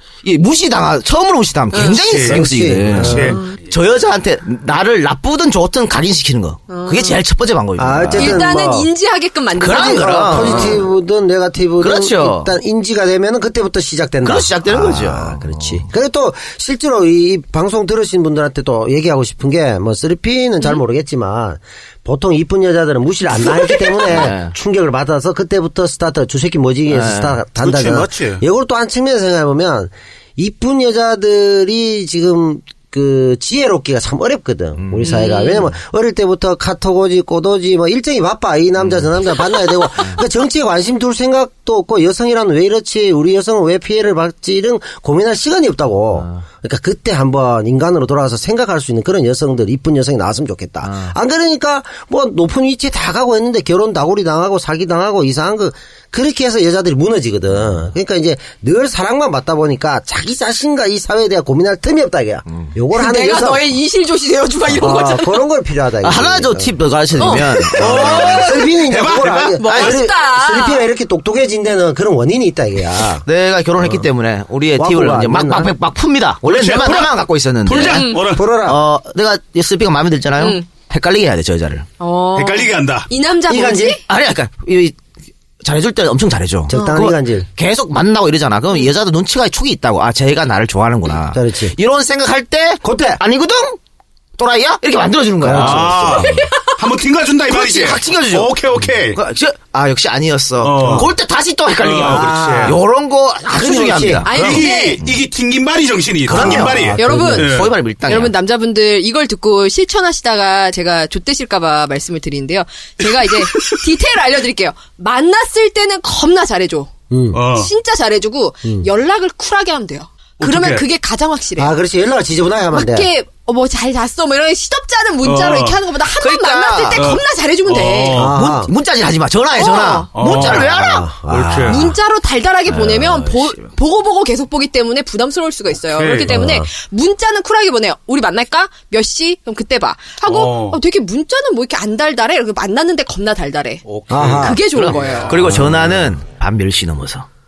이 무시당하 처음으로 무시당하면 굉장히 그렇지, 신경 쓰이거든 그렇지. 어. 저 여자한테 나를 나쁘든 좋든 각인시키는 거 그게 제일 첫 번째 방법입니다 어. 아, 어쨌든 일단은 뭐. 인지하게끔 만든다. 그런 거라. 어, 포지티브든 네가티브든 그렇죠. 일단 인지가 되면은 그때부터 시작된다. 그럼 시작되는 아, 거죠. 그렇지. 그리고 또 실제로 이 방송 들으신 분들한테 또 얘기하고 싶은 게 뭐 쓰리피는 음. 잘 모르겠지만 보통 이쁜 여자들은 무시를 안 당했기 때문에 네. 충격을 받아서 그때부터 스타트 주새끼 뭐지 해서 스타트 한다잖아. 그치, 맞지. 이걸 또 한 측면에서 생각해보면 이쁜 여자들이 지금 그 지혜롭기가 참 어렵거든 우리 사회가 왜냐면 어릴 때부터 카톡 오지 꼬도지 뭐 일정이 바빠 이 남자 저 남자 만나야 되고 그러니까 정치에 관심 둘 생각도 없고 여성이란 왜 이렇지 우리 여성은 왜 피해를 받지 이런 고민할 시간이 없다고 그러니까 그때 한번 인간으로 돌아와서 생각할 수 있는 그런 여성들 이쁜 여성이 나왔으면 좋겠다 안 그러니까 뭐 높은 위치에 다 가고 했는데 결혼 다구리 당하고 사기 당하고 이상한 거 그렇게 해서 여자들이 무너지거든. 그러니까 이제 늘 사랑만 받다 보니까 자기 자신과 이 사회에 대한 고민할 틈이 없다 이거야. 음. 요걸 하는 내가 여성. 너의 이실조시 되어주마 이런 아, 거잖아. 그런 걸 필요하다. 이거지. 하나 저팁더 가르쳐드리면 어. 슬피는 이제 대박, 그걸 대박. 아니, 멋있다. 슬피가 이렇게 똑똑해진 데는 그런 원인이 있다 이거야. 내가 어. 결혼했기 때문에 우리의 와꾸가 팁을 이제 안 막, 맞나? 막, 막, 막 풉니다. 원래 그렇지, 내만 풀어. 하나 갖고 있었는데. 돌자! 뭐라. 불어라. 어, 내가 SP가 마음에 들잖아요. 헷갈리게 해야 돼, 저 여자를. 어. 헷갈리게 한다. 이 남자 이간질? 뭐지? 아니, 그러니까, 이, 잘해줄 때 엄청 잘해줘. 적당한 그거 이간질. 계속 만나고 이러잖아. 그럼 여자도 눈치가 촉이 있다고. 아, 쟤가 나를 음, 좋아하는구나. 그렇지. 이런 생각할 때, 그때. 아니거든? 또라이야? 이렇게 만들어주는 거야. 아, 한번 튕겨준다, 이 그렇지, 말이지. 확 튕겨주죠. 아, 오케이, 오케이. 그, 저- 아, 역시 아니었어. 어. 그럴 때 다시 또 헷갈리게. 어, 아, 그렇지. 요런 거 아주 그렇지. 중요합니다. 아니, 이게, 이게 튕긴 말이 정신이. 튕긴 말이. 아, 여러분, 네. 소위 말해 밀당이야. 여러분 남자분들 이걸 듣고 실천하시다가 제가 좆되실까봐 말씀을 드리는데요. 제가 이제 디테일 알려드릴게요. 만났을 때는 겁나 잘해줘. 어. 음. 진짜 잘해주고 연락을 쿨하게 하면 돼요. 그러면 어떡해? 그게 가장 확실해. 아, 그렇지. 연락을 지저분하게 하면 안 돼. 밖에 뭐잘 잤어 뭐 이런 시덥지 않은 문자로 어. 이렇게 하는 것보다 한 번 그러니까. 만났을 때 어. 겁나 잘해주면 돼. 어. 아, 문, 문자질 하지 마. 전화해, 전화. 어. 문자를 왜 아, 알아? 아, 아, 옳지. 문자로 달달하게 보내면 보, 고 보고 계속 보기 때문에 부담스러울 수가 있어요. 오케이. 그렇기 아. 때문에 문자는 쿨하게 보내요. 우리 만날까? 몇 시? 그럼 그때 봐. 하고 어. 어, 되게 문자는 뭐 이렇게 안 달달해. 이렇게 만났는데 겁나 달달해. 아하. 뭐, 그게 좋은 거예요. 어, 그리고 전화는 밤 10시 넘어서.